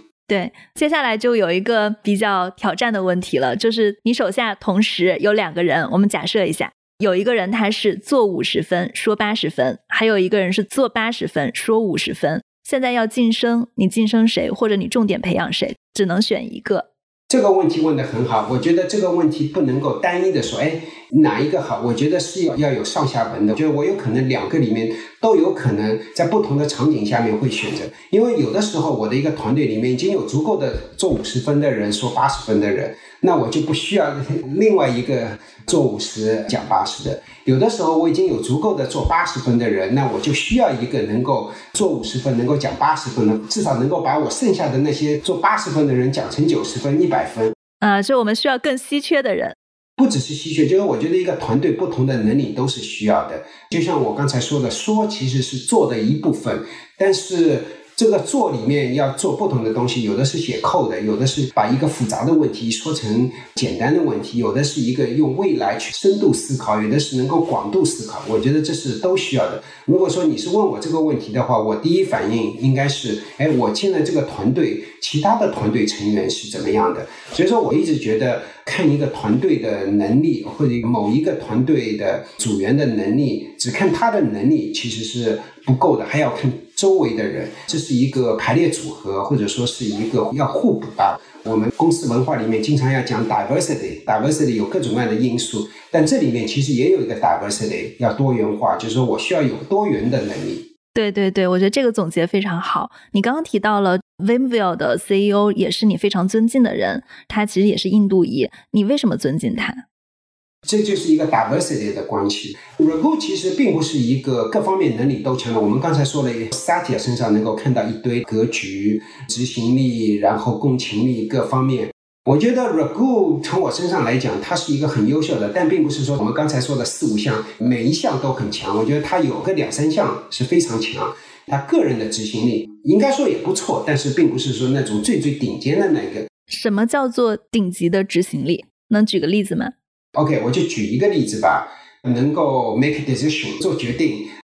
对，接下来就有一个比较挑战的问题了，就是你手下同时有两个人，我们假设一下。有一个人他是做五十分说八十分，还有一个人是做八十分说五十分。现在要晋升，你晋升谁，或者你重点培养谁，只能选一个。这个问题问得很好，我觉得这个问题不能够单一的说，哎，哪一个好？我觉得是要要有上下文的。就是我有可能两个里面都有可能在不同的场景下面会选择，因为有的时候我的一个团队里面已经有足够的做五十分的人说八十分的人，那我就不需要另外一个做五十讲八十的。有的时候我已经有足够的做八十分的人，那我就需要一个能够做五十分、能够讲八十分的，至少能够把我剩下的那些做八十分的人讲成九十分、一百分。啊，就我们需要更稀缺的人，不只是稀缺，就是我觉得一个团队不同的能力都是需要的。就像我刚才说的，说其实是做的一部分，但是。这个做里面要做不同的东西，有的是写扣的，有的是把一个复杂的问题说成简单的问题，有的是一个用未来去深度思考，有的是能够广度思考。我觉得这是都需要的。如果说你是问我这个问题的话，我第一反应应该是：哎，我现在这个团队其他的团队成员是怎么样的？所以说我一直觉得看一个团队的能力，或者某一个团队的组员的能力，只看他的能力其实是不够的，还要看。周围的人，这是一个排列组合，或者说是一个要互补吧。我们公司文化里面经常要讲 diversity，diversity 有各种各样的因素，但这里面其实也有一个 diversity，要多元化，就是说我需要有多元的能力。对对对，我觉得这个总结非常好。你刚刚提到了 Vimeo 的 CEO 也是你非常尊敬的人，他其实也是印度裔，你为什么尊敬他？这就是一个 diversity 的关系。Raghu 其实并不是一个各方面能力都强的。我们刚才说了，Satya 身上能够看到一堆格局、执行力，然后共情力各方面。我觉得 Raghu 从我身上来讲，他是一个很优秀的，但并不是说我们刚才说的四五项每一项都很强。我觉得他有个两三项是非常强。他个人的执行力应该说也不错，但是并不是说那种最最顶尖的那个。什么叫做顶级的执行力？能举个例子吗？OK，我就举一个例子吧，能够 make decision 做决定，